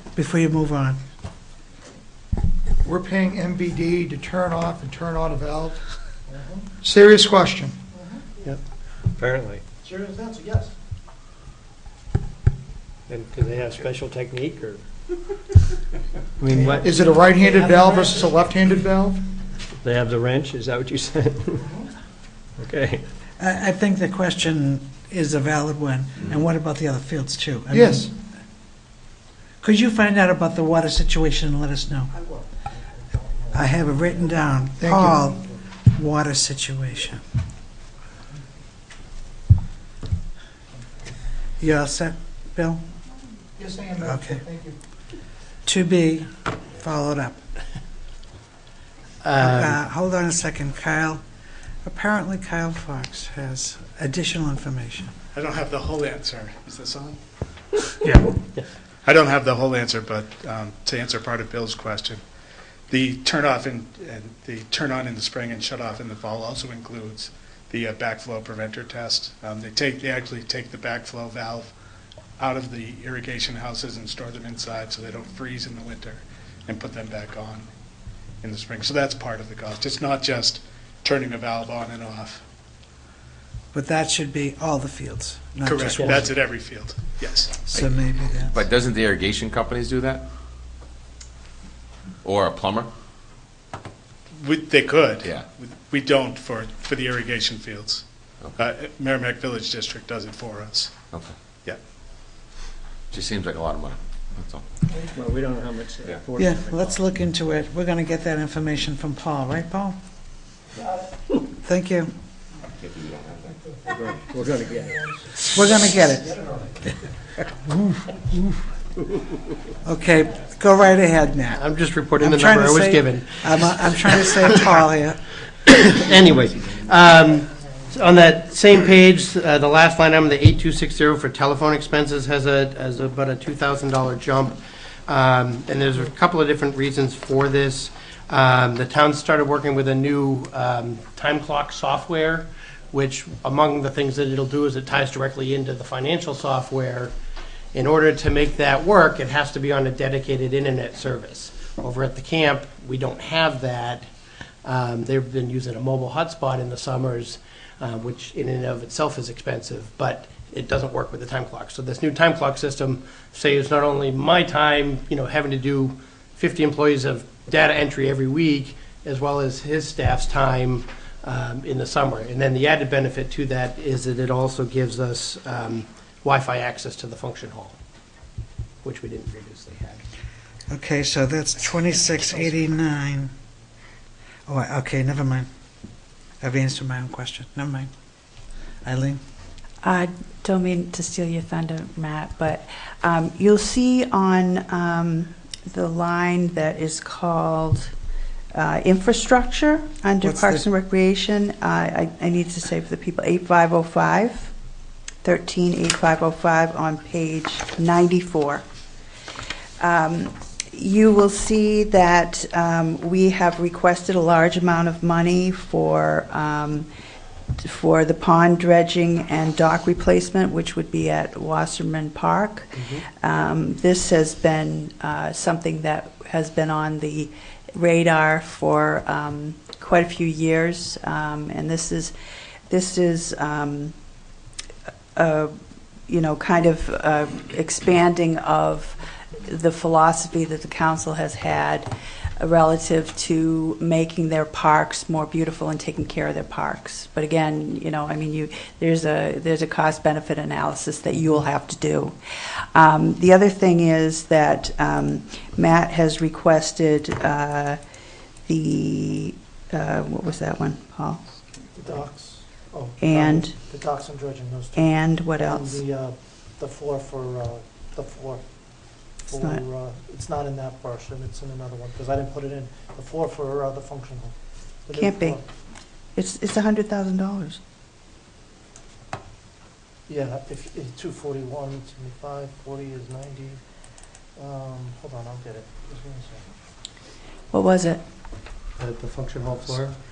before you move on. We're paying MVD to turn off and turn on a valve? Serious question. Apparently. Serious answer, yes. And do they have special technique or? I mean, what, Is it a right-handed valve versus a left-handed valve? They have the wrench, is that what you said? Okay. I, I think the question is a valid one, and what about the other fields too? I mean, Yes. Could you find out about the water situation and let us know? I will. I have it written down, you. Paul, water situation. You all set, Bill? Yes, I am, Madam Chair. Okay. thank you. To be followed up. um, Uh, Hold on a second, Kyle. Apparently Kyle Fox has additional information. I don't have the whole answer. Is this on? Yeah. I don't have the whole answer, but um, to answer part of Bill's question, the turn off and, and the turn on in the spring and shut off in the fall also includes the uh, backflow preventer test. Um, they take they actually take the backflow valve out of the irrigation houses and store them inside so they don't freeze in the winter, and put them back on in the spring. So that's part of the cost. It's not just turning a valve on and off. But that should be all the fields, not Correct. just one. That's at every field. Yes. So maybe that's. But doesn't the irrigation companies do that? Or a plumber? We, they could. Yeah. We don't for, for the irrigation fields. Uh, Merrimack Village District does it for us. Okay. Yeah. Just seems like a lot of money, that's all. Well, we don't know how much. Yeah. Yeah, let's look into it. We're gonna get that information from Paul, right, Paul? Thank you. We're gonna get it. We're gonna get it. Okay, go right ahead, Matt. I'm just reporting I'm the trying number I to was say- given. I'm, uh, I'm trying to save Paul here. Anyway, um, on that same page, uh, the last line item, the 8260 for telephone expenses has a, has about a $2,000 jump. Um, And there's a couple of different reasons for this. Um, The town started working with a new um, time clock software, which among the things that it'll do is it ties directly into the financial software. In order to make that work, it has to be on a dedicated internet service. Over at the camp, we don't have that. Um, they've been using a mobile hotspot in the summers, uh, which in and of itself is expensive, but it doesn't work with the time clock. So this new time clock system saves not only my time, you know, having to do 50 employees of data entry every week, as well as his staff's time um, in the summer. And then the added benefit to that is that it also gives us um, Wi-Fi access to the function hall, which we didn't previously have. Okay, so that's twenty-six eighty-nine. Oh, I- okay, never mind. I've answered my own question. Never mind. Eileen? I don't mean to steal your thunder, Matt, but um, you'll see on um, the line that is called uh, infrastructure under What's Parks the- and Recreation, uh, I, I I need to say for the people, 8505, 13 8505 on page 94. Um, You will see that um, we have requested a large amount of money for um, for the pond dredging and dock replacement, which would be at Wasserman Park. Um, This has been uh, something that has been on the radar for um, quite a few years, Um, and this is, this is, um, a, uh, you know, kind of uh, expanding of the philosophy that the council has had relative to making their parks more beautiful and taking care of their parks. But again, you know, I mean, you, there's a, there's a cost-benefit analysis that you will have to do. Um, The other thing is that um, Matt has requested uh, the, uh, what was that one, Paul? The docks. oh, And? The docks and dredging, those two. And what else? And the, uh, the floor for, uh, the floor. It's For, not- uh, it's not in that portion, it's in another one, because I didn't put it in. The floor for uh, the function hall. The new Can't be. floor. It's, it's $100,000. Yeah, if, if two forty-one, seventy-five, forty is ninety. Um, hold on, I'll get it. Just give me a second. What was it? at the function hall floor?